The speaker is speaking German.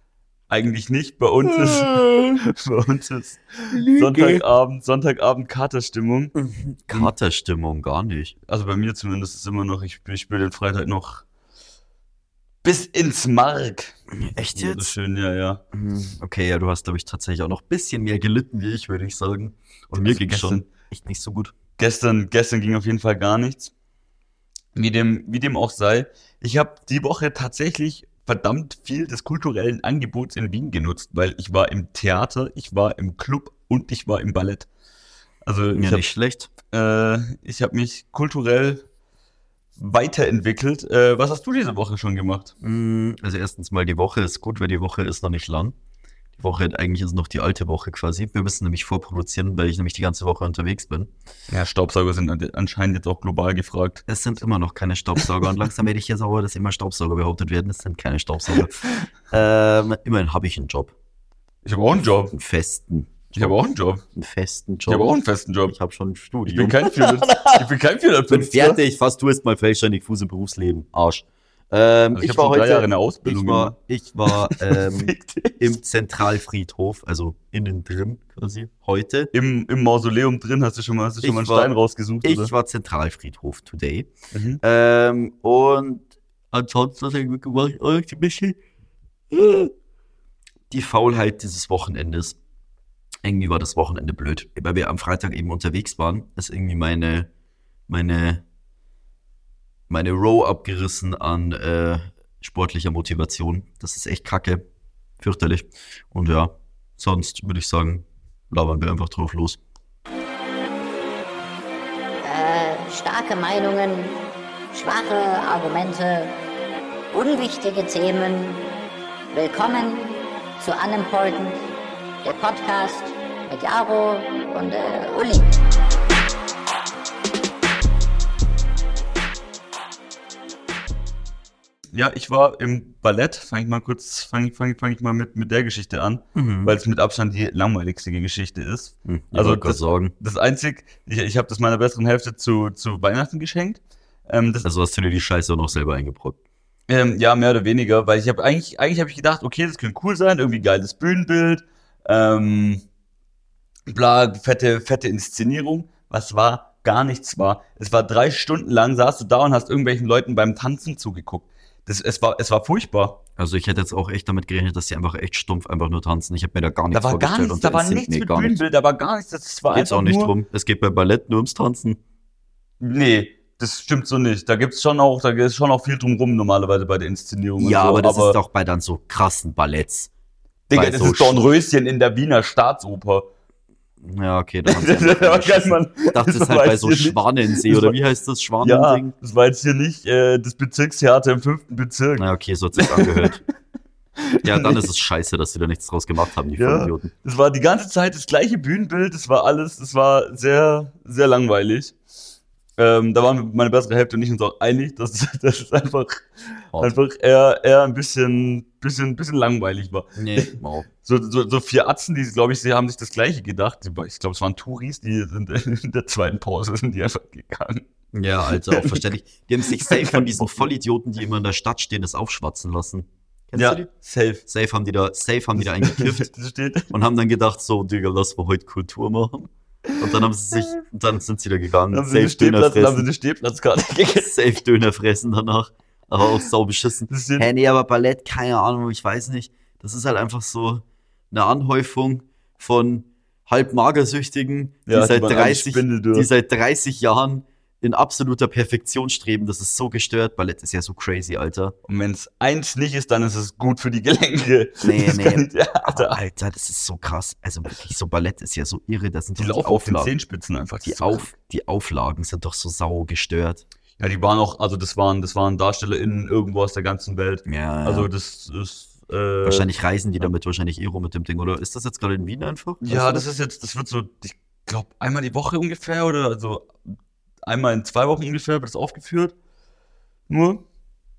Eigentlich nicht. Bei uns ist, Hm. bei uns ist Sonntagabend, Sonntagabend Katerstimmung. Katerstimmung, gar nicht. Also bei mir zumindest ist immer noch, ich, ich spiele den Freitag noch bis ins Mark. Echt So jetzt? schön, ja, ja. Hm, Okay, ja, du hast, glaube ich, tatsächlich auch noch ein bisschen mehr gelitten wie ich, würde ich sagen. Und mir Also ging gestern- schon echt nicht so gut. Gestern, gestern ging auf jeden Fall gar nichts. Wie dem, wie dem auch sei. Ich habe die Woche tatsächlich verdammt viel des kulturellen Angebots in Wien genutzt, weil ich war im Theater, ich war im Club und ich war im Ballett. Also ich Ja, hab- nicht schlecht. äh, ich habe mich kulturell weiterentwickelt. Äh, was hast du diese Woche schon gemacht? Mhm. Hm, Also erstens mal, die Woche ist gut, weil die Woche ist noch nicht lang. Die Woche eigentlich ist noch die alte Woche quasi. Wir müssen nämlich vorproduzieren, weil ich nämlich die ganze Woche unterwegs bin. Ja, Staubsauger sind an- anscheinend jetzt auch global gefragt. Es sind immer noch keine Staubsauger und langsam werde ich hier sauer, dass immer Staubsauger behauptet werden. Es sind keine Staubsauger. ähm, immerhin habe ich einen Job. Ich habe auch einen Job. Einen festen. Ich habe auch einen Job. Einen festen Ich Job. habe auch einen festen Job. Ich habe schon ein Ich Studium. bin kein Freelancer. Ich bin kein Ich bin Freelancer. fertig, fast du bist mal vollständig Fuß im Berufsleben. Arsch. Ähm, Also ich, ich, hab war schon drei Jahre heute. eine Ausbildung Ich war, gemacht. ich war ähm, Fick dich. im Zentralfriedhof, also innen drin quasi, heute. Im, Im Mausoleum drin hast du schon mal, hast du schon Ich mal einen war- Stein rausgesucht, Ich oder? war Zentralfriedhof today. Mhm. Ähm, und ansonsten was hab ich mitgemacht, oh, ich bin schön. äh, die Faulheit dieses Wochenendes. Irgendwie war das Wochenende blöd, weil wir am Freitag eben unterwegs waren, ist irgendwie meine, meine, meine Row abgerissen an äh, sportlicher Motivation. Das ist echt kacke. Fürchterlich. Und ja, sonst würde ich sagen, labern wir einfach drauf los. Äh, starke Meinungen, schwache Argumente, unwichtige Themen. Willkommen zu Unimportant, der Podcast mit Jaro und äh, Uli. Ja, ich war im Ballett. Fang ich mal kurz, fang, ich- fang, ich- fang ich mal mit, mit der Geschichte an, weil es mit Abstand die langweiligste Geschichte ist. Hm, ich also Mhm. wollte gerade das- sagen, Das einzig, ich, ich habe das meiner besseren Hälfte zu, zu Weihnachten geschenkt. Ähm, das, also hast du dir die Scheiße auch noch selber eingebrockt. ähm, ja, mehr oder weniger, weil ich habe eigentlich, eigentlich habe ich gedacht, okay, das könnte cool sein, irgendwie geiles Bühnenbild, ähm, bla, fette, fette Inszenierung. Was war? Gar nichts war. Es war drei Stunden lang, saßt du da und hast irgendwelchen Leuten beim Tanzen zugeguckt. Das, es, war, es war furchtbar. Also ich hätte jetzt auch echt damit gerechnet, dass sie einfach echt stumpf einfach nur tanzen. Ich habe mir da gar nichts Da war gar vorgestellt. nichts, und da war es sind- nichts nee, mit gar nichts. Bühnenbild, da war gar nichts. Das war Geht's auch einfach nicht nur, drum. Es geht bei Ballett nur ums Tanzen. Nee, das stimmt so nicht. Da gibt's schon auch, da ist schon auch viel drum rum normalerweise bei der Inszenierung. und Ja, so, aber das ist doch bei dann so krassen Balletts. Digga, bei das so ist Dornröschen in der Wiener Staatsoper. Ja, okay, da haben sie Das einfach war kein geschissen. Mann. Ich dachte, das das ist halt bei weiß so ich nicht. Schwanensee Das oder war- wie heißt das Ja, Schwanending? das war jetzt hier nicht äh, das Bezirkstheater im fünften Bezirk. Na, okay, so hat sich's angehört. Ja, dann Nee. ist es scheiße, dass sie da nichts draus gemacht haben, die Ja. Vollidioten. Das war die ganze Zeit das gleiche Bühnenbild. Das war alles, das war sehr, sehr langweilig. Ähm, da waren meine bessere Hälfte und ich uns auch einig, dass, dass es einfach, Hart. einfach eher, eher ein bisschen, bisschen, bisschen langweilig war. Nee, wow. So, so, so vier Atzen, die, glaube ich, sie haben sich das gleiche gedacht. Die- Ich glaube, es waren Touris, die sind in der zweiten Pause sind die einfach gegangen. Ja, Alter, auch verständlich. Die haben sich safe von diesen Vollidioten, die immer in der Stadt stehen, das aufschwatzen lassen. Kennst du die? safe. Safe haben die da, safe haben die da eingekifft Das steht. und haben dann gedacht, so, Digga, lass mal heute Kultur machen. Und dann haben sie sich, und dann sind sie da gegangen, Dann haben sie safe eine Döner Stehplatz, dann haben sie fressen, eine Stehplatzkarte gegessen. safe Döner fressen danach, aber auch sau beschissen. Das steht. Hä, nee, aber Ballett, keine Ahnung, ich weiß nicht. Das ist halt einfach so eine Anhäufung von halbmagersüchtigen, die halt Ja, die seit waren alle 30, spindeldürr. die seit 30 Jahren in absoluter Perfektion streben. Das ist so gestört. Ballett ist ja so crazy, Alter. Und wenn es eins nicht ist, dann ist es gut für die Gelenke. Nee, Das nee. kann ich- ja, Aber, Alter. Alter, das ist so krass. Also wirklich, so Ballett ist ja so irre. Das sind Die doch laufen auf den Auflagen. Zehenspitzen einfach. Das Die, ist so krass. auf, die Auflagen sind doch so sau gestört. Ja, die waren auch, also das waren, das waren DarstellerInnen irgendwo aus der ganzen Welt. Ja, Also das ist. Äh, wahrscheinlich reisen die damit wahrscheinlich eh rum mit dem Ding, oder? Ist das jetzt gerade in Wien einfach? Ja, das ist jetzt, das wird so, ich glaube, einmal die Woche ungefähr oder also einmal in zwei Wochen ungefähr wird es aufgeführt. Nur.